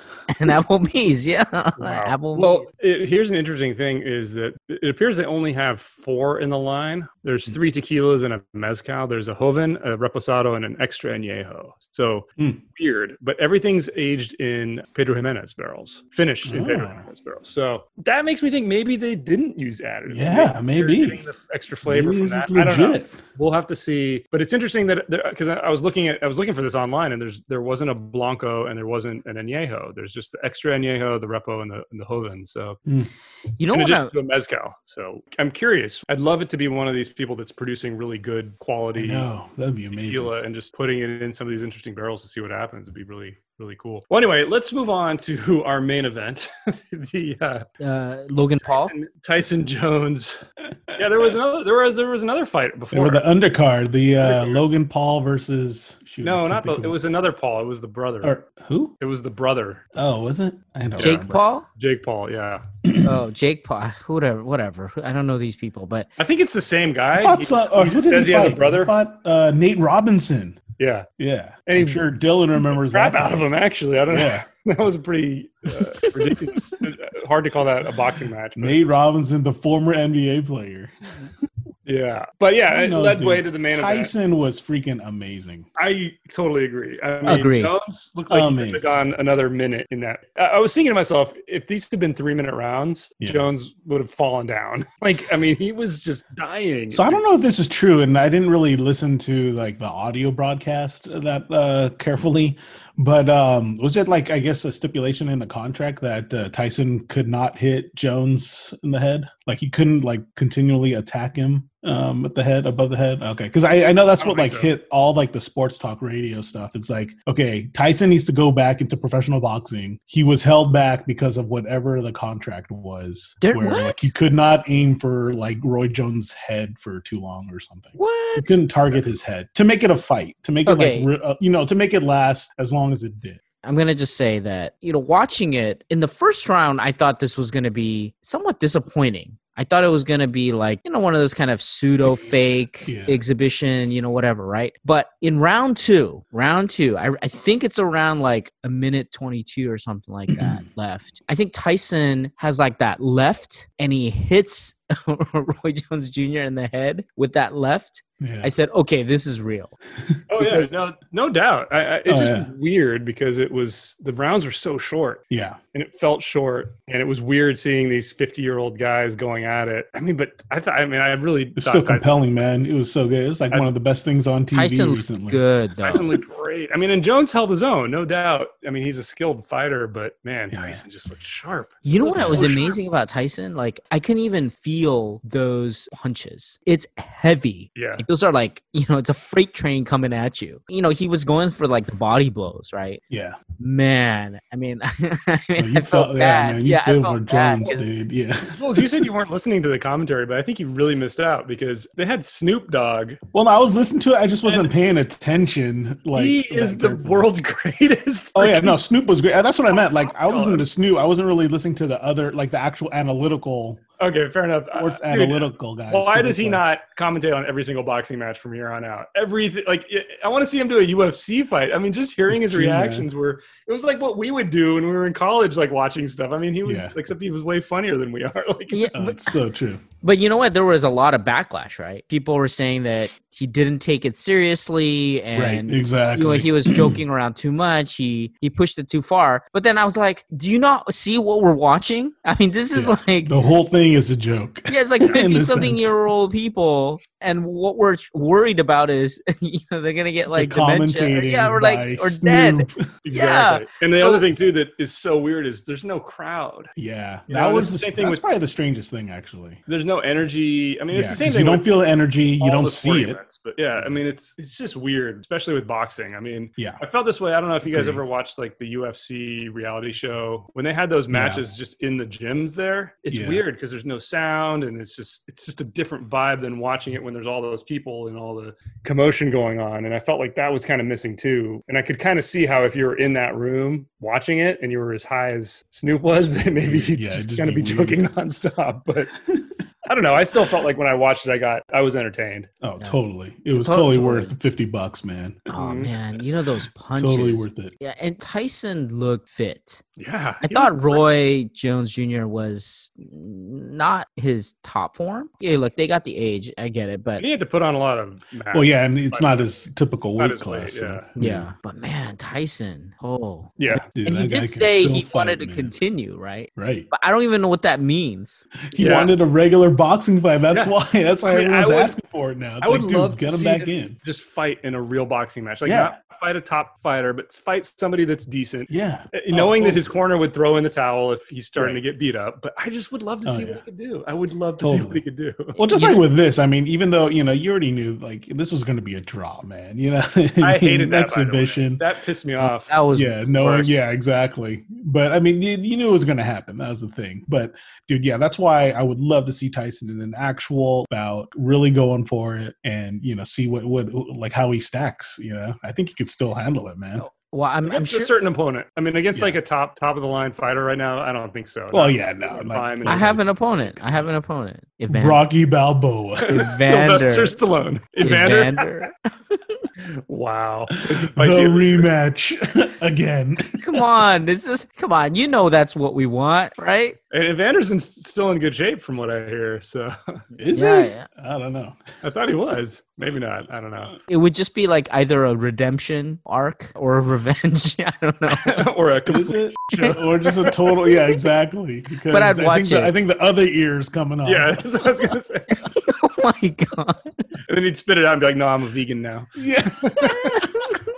and applebee's yeah Wow. Applebee's. Well, it, here's an interesting thing: is that it appears they only have four in the line. There's three tequilas and a mezcal. There's a joven, a reposado, and an extra añejo. So Hmm. weird, but everything's aged in Pedro Jimenez barrels, finished in Pedro Oh. Jimenez barrels. So that makes me think maybe they didn't use additives. Yeah, They're maybe. getting the extra flavor Maybe from this that. is I don't know legit. we'll have to see but it's interesting that because I, I was looking at i was looking for this online and there's there wasn't a blanco and there wasn't an añejo there's just the extra añejo the repo and the, and the joven so you know in what addition I, to a mezcal so i'm curious i'd love it to be one of these people that's producing really good I quality know. That'd be amazing. tequila and just putting it in some of these interesting barrels to see what happens would be really really cool well anyway let's move on to our main event the uh, uh, logan paul tyson, Tyson jones yeah there was another there was there was another fight They were before the undercard, the uh, Logan Paul versus. Shoot, I No, can't not the. think It of was his- another Paul. It was the brother. Or who? It was the brother, Oh, was it? I don't jake remember. paul Jake Paul. Yeah, oh jake paul whatever whatever i don't know these people but I think it's the same I guy. thought He- so- or he uh, oh, who just did says he has a fight? brother. He fought uh, Nate Robinson. yeah, Yeah, And I'm he- sure Dylan remembers crap that. out of him. Actually, I don't Yeah, know. That was pretty uh, ridiculous. uh, Hard to call that a boxing match. But, Nate Robinson, the former NBA player. yeah, but yeah, Who it knows, led dude? way to the main event. Tyson was freaking amazing. I totally agree. I mean, Agree. Jones looked like he Amazing. could have gone another minute in that. I, I was thinking to myself, if these had been three minute rounds, Yeah. Jones would have fallen down. Like, I mean, he was just dying. So I don't know if this is true, and I didn't really listen to like the audio broadcast that uh, carefully. But um, was it like I guess a stipulation in the contract that uh, Tyson could not hit Jones in the head, like he couldn't like continually attack him um, at the head, above the head? Okay, because I, I know that's I what don't like think so. hit all like the sports talk radio stuff. It's like okay, Tyson needs to go back into professional boxing. He was held back because of whatever the contract was, There- where what? like he could not aim for like Roy Jones' head for too long or something. He what couldn't target his head to make it a fight, to make Okay. it like, re- uh, you know, to make it last as long as it did. I'm going to just say that, you know, watching it in the first round, I thought this was going to be somewhat disappointing. I thought it was going to be like, you know, one of those kind of pseudo fake Yeah. exhibition, you know, whatever, right? But in round two, round two, I, I think it's around like a minute 22 or something like that left. I think Tyson has like that left and he hits Roy Jones Jr. in the head with that left. Yeah. I said, okay, this is real. Oh yeah, Because- no, no doubt. I, I, it Oh, just yeah. was weird because it was the rounds were so short, yeah. and it felt short, and it was weird seeing these fifty-year-old guys going at it. I mean, but I thought, I mean, I really It's thought still Tyson, compelling, man. It was so good. It was like I- one of the best things on TV Tyson looked recently. good, though. Tyson looked great. I mean, and Jones held his own, no doubt. I mean, he's a skilled fighter, but man, Yeah. Tyson just looked sharp. You know Looked what so was sharp. amazing about Tyson? Like I couldn't even feel those punches. It's heavy. Yeah, Like those are like, you know, it's a freight train coming at you. You know, he was going for like the body blows, right? Yeah. Man, I mean, I, No, mean, you I felt yeah, bad. man. You Yeah, I feel for felt bad. Jones, 'cause- dude. Yeah. Well, you said you weren't listening to the commentary, but I think you really missed out because they had Snoop Dogg. Well, I was listening to it. I just wasn't paying attention. Like he that is the carefully. world's greatest. Oh yeah, no, Snoop was great. That's what I meant. Like I was Tell listening him. to Snoop. I wasn't really listening to the other, like the actual analytical Okay, fair enough. Sports Uh, dude, analytical guys. Well, why 'cause does it's he not like- commentate on every single boxing match from here on out? Everything, like, it, I want to see him do a UFC fight. I mean, just hearing It's his true, man. reactions were, it was like what we would do when we were in college, like watching stuff. I mean, he was, Yeah. except he was way funnier than we are. Like, Yeah, it's- Oh, it's so true. But you know what? There was a lot of backlash, right? People were saying that he didn't take it seriously and right. Exactly. you know, he was joking around too much. He he pushed it too far. But then I was like, do you not see what we're watching? I mean, this is Yeah. like the whole thing is a joke. yeah, it's like In a fifty something sense. year old people, and what we're ch- worried about is you know they're gonna get like The dementia, or, commentating yeah, or by like or dead. Snoop. exactly. And the So- other thing, too, that is so weird is there's no crowd. Yeah, You that know, was it's the the same same thing That's with- probably the strangest thing, actually. There's no energy. I mean, it's Yeah, the same 'cause thing. you don't with feel the energy. You all don't the see sporting it. events, But yeah, I mean, it's it's just weird, especially with boxing. I mean, Yeah. I felt this way. I don't know if you guys Agreed. ever watched like the UFC reality show when they had those Yeah. matches just in the gyms there. It's Yeah. weird because there's no sound and it's just it's just a different vibe than watching it when there's all those people and all the commotion going on. And I felt like that was kind of missing too. And I could kind of see how if you were in that room watching it and you were as high as Snoop was, then maybe you'd Yeah, it'd just just kind of be be joking nonstop. But I don't know. I still felt like when I watched it, I got I was entertained. Oh, Yeah. totally. It was To- totally, totally. worth the fifty bucks, man. Oh man, you know those punches. Mm-hmm. Totally worth it. yeah, and Tyson looked fit. Yeah, I thought Roy Jones Jr. was not his top form. Yeah, look, they got the age. I get it, but And he had to put on a lot of. Mass. Well, yeah, and it's not his typical Not weight his class. weight, so- yeah. yeah, but man, Tyson. Oh, yeah. Dude, and he that guy did can say still he wanted fight, to man. continue, right? Right. But I don't even know what that means. He Yeah. wanted a regular boxing fight. That's Yeah. why. That's why I mean, I everyone's would- asking for it now. It's I would like, love dude, to get him see back them in. just fight in a real boxing match. Like Yeah. not fight a top fighter, but fight somebody that's decent. Yeah. Uh, Oh, Knowing that totally. his corner would throw in the towel if he's starting Right. to get beat up, but I just would love to Oh, see yeah. what he could do. I would love to see what Totally. he could do. Well, just You like know- with this, I mean, even though you know you already knew like this was going to be a draw, man. You know, I hated that by the way. exhibition. That pissed me Um, off. That was Uh, yeah, no, worst. yeah, exactly. But I mean, you, you knew it was going to happen. That was the thing. But dude, yeah, that's why I would love to see Tyson in an actual bout, really going for it, and you know, see what what like how he stacks. You know, I think he could still handle it, Oh, man. Well, I'm, I'm Against sure. a certain opponent. I mean, against Yeah. like a top top of the line fighter right now, I don't think so. Well, yeah, no, Not like, Prime and I have an opponent. I have an opponent. Evan- Rocky Balboa. Evander. Sylvester Stallone. Evander. Evander. Wow. the rematch again. come on, this is come on. You know that's what we want, right? And Evander's in, still in good shape, from what I hear. So Is Yeah, it? yeah. I don't know. I thought he was. Maybe not. I don't know. It would just be like either a redemption arc or a revenge. I don't know. or a complete Is it? show. or just a total? Yeah, exactly. Because I'd I watch think the- it. I think the other ear's coming off. Yeah, that's what I was gonna say. oh my god. And then he'd spit it out and be like, "No, I'm a vegan now." Yeah.